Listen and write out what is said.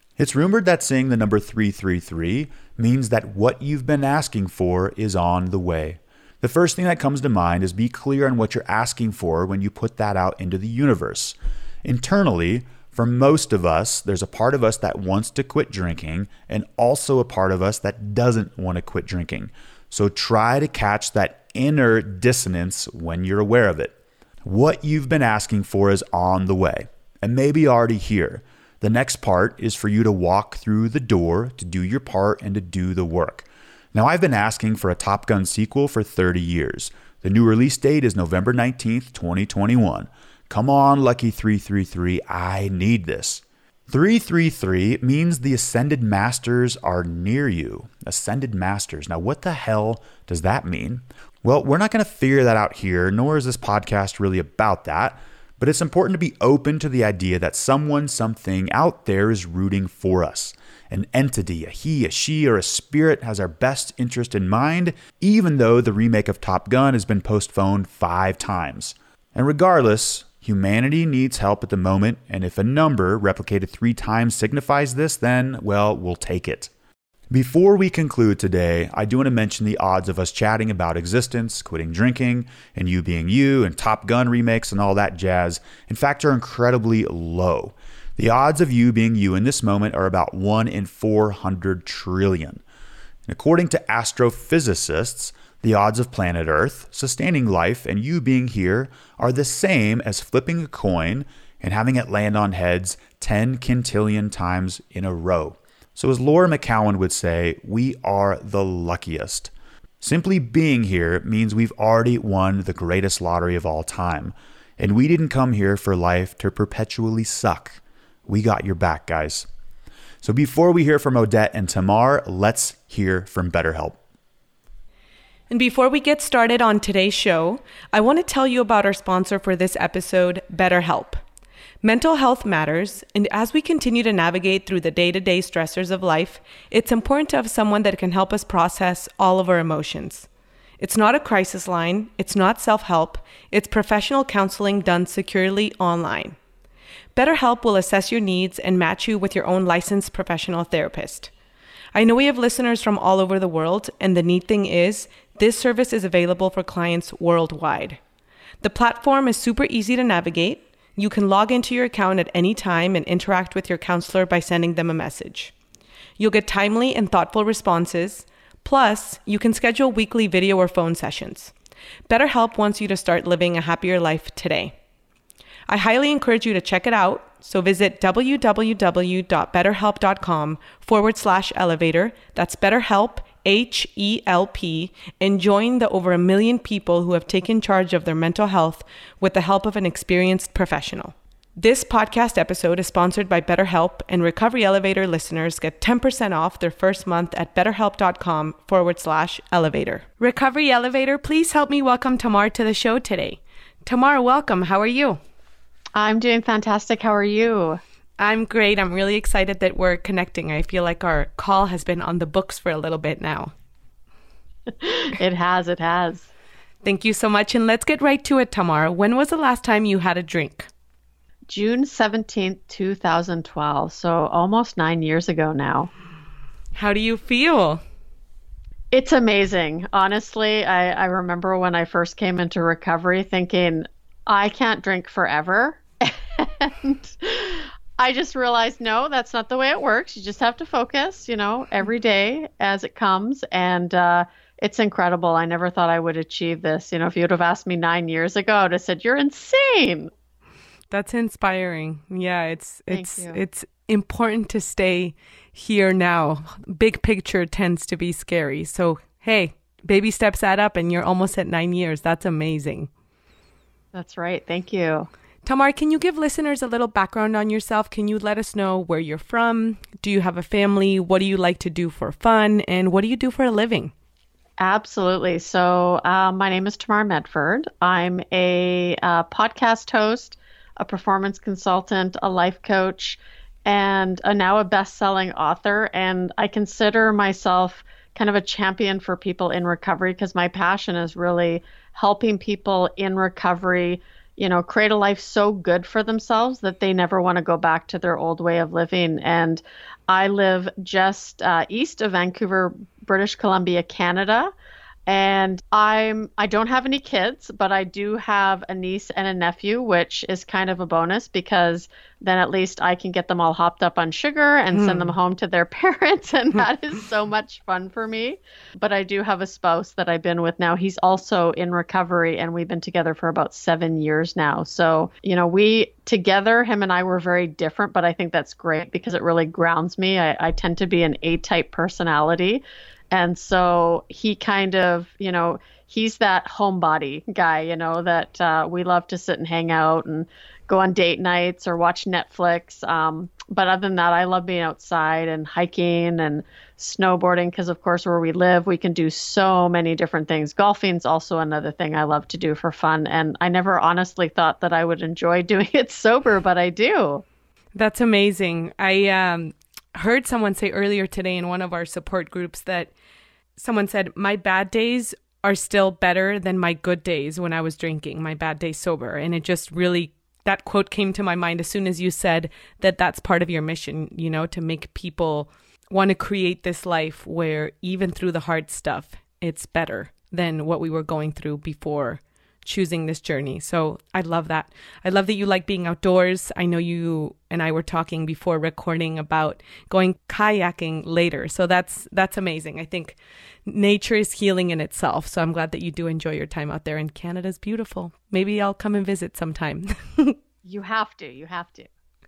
It's rumored that seeing the number 333 means that what you've been asking for is on the way. The first thing that comes to mind is be clear on what you're asking for when you put that out into the universe. Internally, for most of us, there's a part of us that wants to quit drinking and also a part of us that doesn't want to quit drinking. So try to catch that inner dissonance when you're aware of it. What you've been asking for is on the way and maybe already here. The next part is for you to walk through the door to do your part and to do the work. Now, I've been asking for a Top Gun sequel for 30 years. The new release date is November 19th, 2021. Come on, Lucky 333, I need this. 333 means the Ascended Masters are near you. Ascended Masters. Now, what the hell does that mean? Well, we're not going to figure that out here, nor is this podcast really about that. But it's important to be open to the idea that someone, something out there is rooting for us. An entity, a he, a she, or a spirit has our best interest in mind, even though the remake of Top Gun has been postponed five times. And regardless, Humanity needs help at the moment, and if a number replicated three times signifies this, then, well, we'll take it. Before we conclude today, I do want to mention the odds of us chatting about existence, quitting drinking, and you being you, and Top Gun remakes, and all that jazz, in fact, are incredibly low. The odds of you being you in this moment are about 1 in 400 trillion. And according to astrophysicists, the odds of planet Earth sustaining life and you being here are the same as flipping a coin and having it land on heads 10 quintillion times in a row. So, as Laura McKowen would say, we are the luckiest. Simply being here means we've already won the greatest lottery of all time. And we didn't come here for life to perpetually suck. We got your back, guys. So, before we hear from Odette and Tamar, let's hear from BetterHelp. And before we get started on today's show, I want to tell you about our sponsor for this episode, BetterHelp. Mental health matters, and as we continue to navigate through the day to day stressors of life, it's important to have someone that can help us process all of our emotions. It's not a crisis line, it's not self help, it's professional counseling done securely online. BetterHelp will assess your needs and match you with your own licensed professional therapist. I know we have listeners from all over the world, and the neat thing is, this service is available for clients worldwide. The platform is super easy to navigate. You can log into your account at any time and interact with your counselor by sending them a message. You'll get timely and thoughtful responses. Plus, you can schedule weekly video or phone sessions. BetterHelp wants you to start living a happier life today. I highly encourage you to check it out. So visit www.betterhelp.com forward slash elevator. That's BetterHelp, H E L P, and join the over a million people who have taken charge of their mental health with the help of an experienced professional. This podcast episode is sponsored by BetterHelp, and Recovery Elevator listeners get 10% off their first month at betterhelp.com forward slash elevator. Recovery Elevator, please help me welcome Tamar to the show today. Tamar, welcome. How are you? I'm doing fantastic. How are you? I'm great. I'm really excited that we're connecting. I feel like our call has been on the books for a little bit now. it has, it has. Thank you so much. And let's get right to it, Tamar. When was the last time you had a drink? June 17th, 2012. So almost nine years ago now. How do you feel? It's amazing. Honestly, I, I remember when I first came into recovery thinking, I can't drink forever. and I just realized no, that's not the way it works. You just have to focus, you know, every day as it comes. And uh, it's incredible. I never thought I would achieve this. You know, if you would have asked me nine years ago, I would have said, You're insane. That's inspiring. Yeah, it's it's it's important to stay here now. Big picture tends to be scary. So hey, baby steps add up and you're almost at nine years. That's amazing. That's right. Thank you. Tamar, can you give listeners a little background on yourself? Can you let us know where you're from? Do you have a family? What do you like to do for fun? And what do you do for a living? Absolutely. So, uh, my name is Tamar Medford. I'm a uh, podcast host, a performance consultant, a life coach, and a, now a best selling author. And I consider myself kind of a champion for people in recovery because my passion is really helping people in recovery you know, create a life so good for themselves that they never want to go back to their old way of living. And I live just uh, east of Vancouver, British Columbia, Canada and i'm i don't have any kids but i do have a niece and a nephew which is kind of a bonus because then at least i can get them all hopped up on sugar and mm. send them hmm. home to their parents and that is so much fun for me but i do have a spouse that i've been with now he's also in recovery and we've been together for about seven years now so you know we together him and i were very different but i think that's great because it really grounds me i, I tend to be an a type personality and so he kind of, you know, he's that homebody guy, you know, that uh, we love to sit and hang out and go on date nights or watch Netflix. Um, but other than that, I love being outside and hiking and snowboarding because, of course, where we live, we can do so many different things. Golfing's also another thing I love to do for fun. And I never honestly thought that I would enjoy doing it sober, but I do. That's amazing. I um, heard someone say earlier today in one of our support groups that someone said, My bad days are still better than my good days when I was drinking, my bad days sober. And it just really that quote came to my mind as soon as you said that that's part of your mission, you know, to make people want to create this life where even through the hard stuff, it's better than what we were going through before choosing this journey. So I love that. I love that you like being outdoors. I know you and I were talking before recording about going kayaking later. So that's that's amazing. I think nature is healing in itself. So I'm glad that you do enjoy your time out there and Canada's beautiful. Maybe I'll come and visit sometime. you have to. You have to.